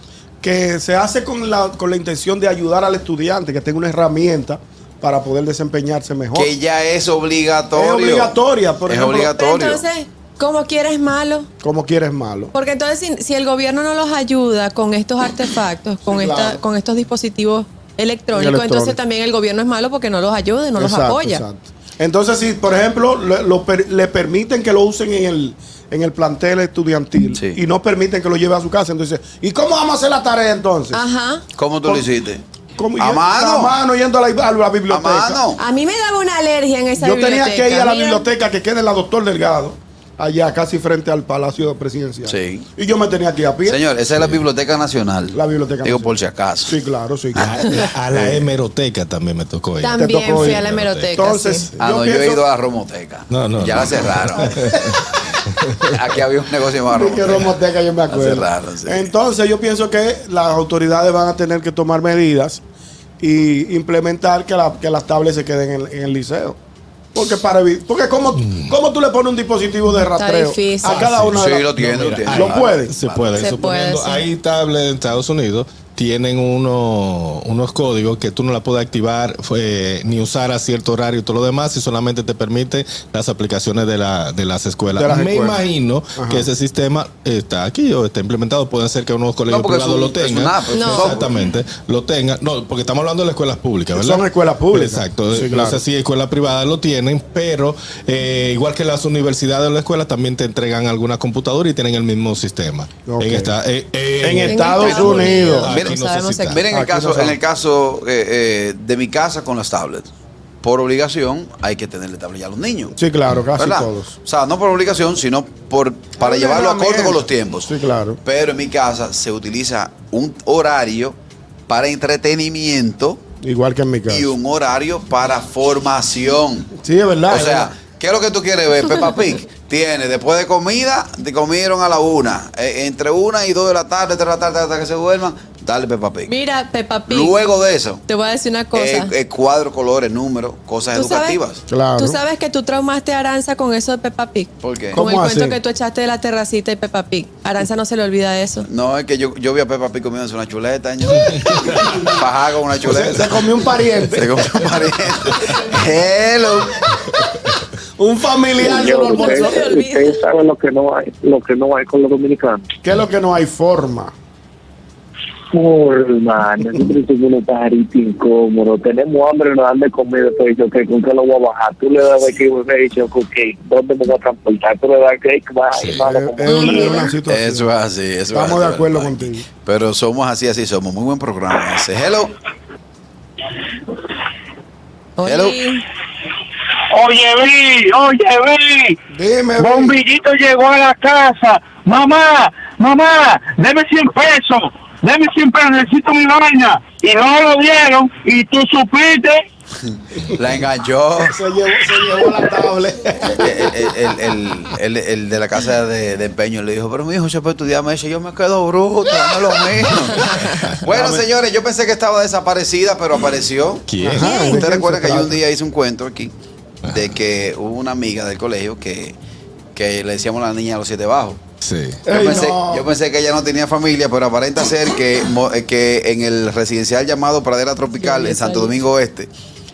que se hace con la, con la intención de ayudar al estudiante, que tenga una herramienta para poder desempeñarse mejor. Que ya es obligatorio. es obligatoria, por es ejemplo, Pero obligatorio. entonces, ¿cómo quieres malo? como quieres malo. Porque entonces, si, si el gobierno no los ayuda con estos artefactos, con, claro. esta, con estos dispositivos electrónicos, Electrónicos. entonces también el gobierno es malo porque no los ayuda y no los Exacto, apoya. exacto. Entonces, si por ejemplo le, lo per- le permiten que lo usen en el, en el plantel estudiantil Sí. y no permiten que lo lleve a su casa, entonces, ¿y cómo vamos a hacer la tarea entonces? Ajá. ¿Cómo tú lo hiciste? ¿Cómo? A Y- mano. a mano yendo a la, a la biblioteca. A mano. Ah, A mí me daba una alergia en esa Yo biblioteca. tenía que ir a la Mira, biblioteca que queda en la Doctor Delgado, allá casi frente al Palacio Presidencial. Sí. Y yo me tenía que ir a pie. Señor, esa es la Biblioteca Nacional. La biblioteca. Digo, nacional. por si acaso. Sí, claro, sí, Ah, claro. A la hemeroteca también me tocó ir. Te También tocó fui ir, a la hemeroteca. Entonces, sí. Ah, yo no, yo he pienso- ido a la Romoteca. No, no, Ya no. la cerraron. Aquí había un negocio más De que Romoteca, yo me acuerdo. cerraron, sí. Entonces yo pienso que las autoridades van a tener que tomar medidas y implementar que, la- que las tablets se queden en, en el liceo. Porque para evi- porque como tú le pones un dispositivo de rastreo difícil. a cada Sí, una de Mm. sí, las- lo tiene, lo mira, tiene. Ah, Lo puede. Se puede. Se suponiendo, puede, sí. Hay tablets en Estados Unidos, tienen uno- unos códigos que tú no la puedes activar fue, ni usar a cierto horario y todo lo demás, y solamente te permite las aplicaciones de, la- de las escuelas. De las Me escuelas. imagino que ese sistema está aquí o está implementado. Puede ser que unos colegios porque es privados un- lo es un tengan. app, es un No. software. Exactamente, lo tengan. No, porque estamos hablando de las escuelas públicas, ¿verdad? Son escuelas públicas. Exacto. Sí, No claro. sé si escuelas privadas lo tienen, pero eh, igual que las universidades o las escuelas también te entregan algunas computadoras y tienen el mismo sistema. Ok. En, esta- eh, eh, En en- Estados Unidos. Aquí Mira, no se sabemos cita. que- Miren el Aquí no caso, en saben. el caso eh, eh, de mi casa con las tablets. Por obligación hay que tenerle tablet ya a los niños. Sí, claro, casi ¿verdad? todos. O sea, no por obligación, sino por para Una llevarlo a corto herramienta. con los tiempos. Sí, claro. Pero en mi casa se utiliza un horario para entretenimiento Igual que en mi y caso. un horario para formación. Sí, es verdad. O es sea, verdad. ¿qué es lo que tú quieres ver? Peppa Pig tiene, después de comida, te comieron a la una. Eh, entre una y dos de la tarde, tres de la tarde, hasta que se duerman, dale Peppa Pig. Mira, Peppa Pig. Luego de eso, te voy a decir una cosa. eh, eh, cuadro, colores, números, cosas ¿Tú sabes- educativas. Claro. Tú sabes que tú traumaste a Aranza con eso de Peppa Pig. ¿Por qué? Con el ¿Cómo así? cuento que tú echaste de la terracita y Peppa Pig. Aranza no se le olvida eso. No, es que yo, yo vi a Peppa Pig comiéndose una chuleta, ño. Fajada con una Se, se chuleta. comió un pariente, Se comió un pariente. Hello. un familiar que Señor, no usted- almorzó. se ustedes, olvida. ustedes saben lo que no hay, lo que no hay con los dominicanos. ¿Qué es lo que no hay forma? Forma, siempre tengo unos pajaritos incómodos. Tenemos hambre, nos dan de comer. Te dicho, que ¿con qué lo voy a bajar? Tú le das de que me he dicho, ok, ¿dónde me voy a transportar? Tú le das que va y Es, vamos pues, es una, es Eh, una situación. Eso es así. Eso es Estamos así, de acuerdo ¿verdad? contigo. Pero somos así, así somos. Muy buen programa ese. Hello. Oye, Hello. Oye, vi, oye, vi. Dime, Vic. Bombillito llegó a la casa. Mamá, mamá, deme 100 pesos. Deme 100 pesos, necesito mi vaina. Y no lo dieron. Y tú supiste. La enganchó. Oh, se llevó, se llevó la tablet. El, el- el- el- el de la casa de, de empeño le dijo, pero mi hijo se puede estudiar. Me dice, yo me quedo bruto, dame lo mismo. bueno, señores, yo pensé que estaba desaparecida, pero apareció. ¿Quién? Ajá, ¿de Usted quién recuerda se que yo un trata? día hice un cuento aquí de que hubo una amiga del colegio que, que le decíamos la niña de los siete bajos. Sí. Yo Ey, pensé, no. yo pensé que ella no tenía familia, pero aparenta ser que, mo- eh, que en el residencial llamado Pradera Tropical, en Santo Domingo Este,